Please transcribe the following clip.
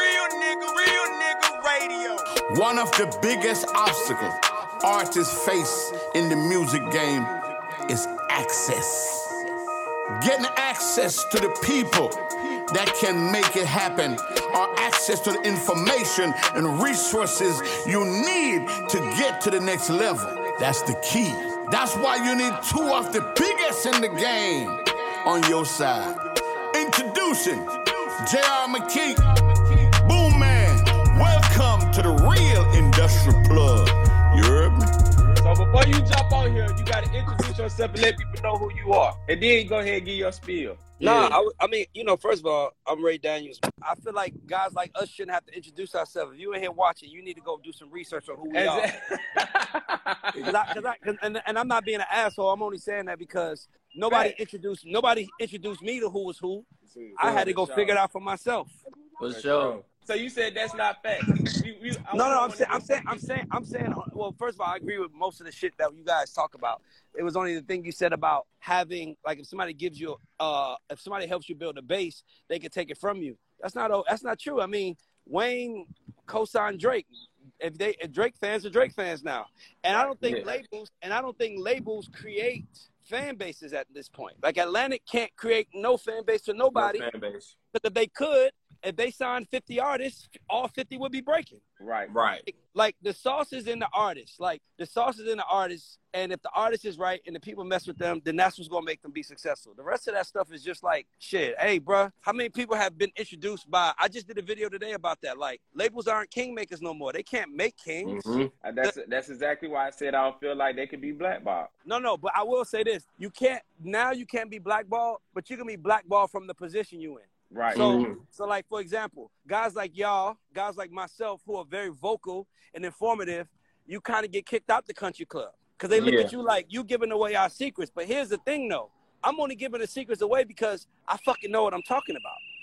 One of the biggest obstacles artists face in the music game is access. Getting access to the people that can make it happen or access to the information and resources you need to get to the next level. That's the key. That's why you need two of the biggest in the game on your side. Introducing J.R. McKee, industrial plug. You heard me? So before you jump on here, you got to introduce yourself and let people know who you are, and then go ahead and give your spiel. Nah, I, I mean, you know, first of all, I'm Ray Daniels. I feel like guys like us shouldn't have to introduce ourselves. If you in here watching, you need to go do some research on who we are. Cause I, cause I, cause, and, and I'm not being an asshole. I'm only saying that because nobody Right. introduced nobody introduced me to who was who. I had to go figure it out for myself. For sure. So you said that's not fact. You, you, No, no, I'm saying, I'm saying, I'm saying, I'm saying. Well, first of all, I agree with most of the shit that you guys talk about. It was only the thing you said about having, like, if somebody gives you, uh, if somebody helps you build a base, they can take it from you. That's not, that's not true. I mean, Wayne co-signed Drake. If they, if Drake fans are Drake fans now, and I don't think Yeah. labels, and I don't think labels create fan bases at this point. Like Atlantic can't create no fan base for nobody. No fan base. But if they could, if they signed 50 artists, all 50 would be breaking Right. Right. like the sauce is in the artist. Like the sauce is in the artist, and if the artist is right and the people mess with them, then that's what's gonna make them be successful. The rest of that stuff is just like shit. Hey, bruh, how many people have been introduced by? I just did a video today about that. Like labels aren't kingmakers no more. They can't make kings. Mhm. Uh, That's that's exactly why I said I don't feel like they could be blackballed. No, no, but I will say this: you can't now. You can't be blackballed, but you can be blackballed from the position you in. Right. So, Mhm. so like for example, guys like y'all, guys like myself, who are very vocal and informative, you kind of get kicked out the country club because they look Yeah. at you like you giving away our secrets. But here's the thing, though, I'm only giving the secrets away because I fucking know what I'm talking about.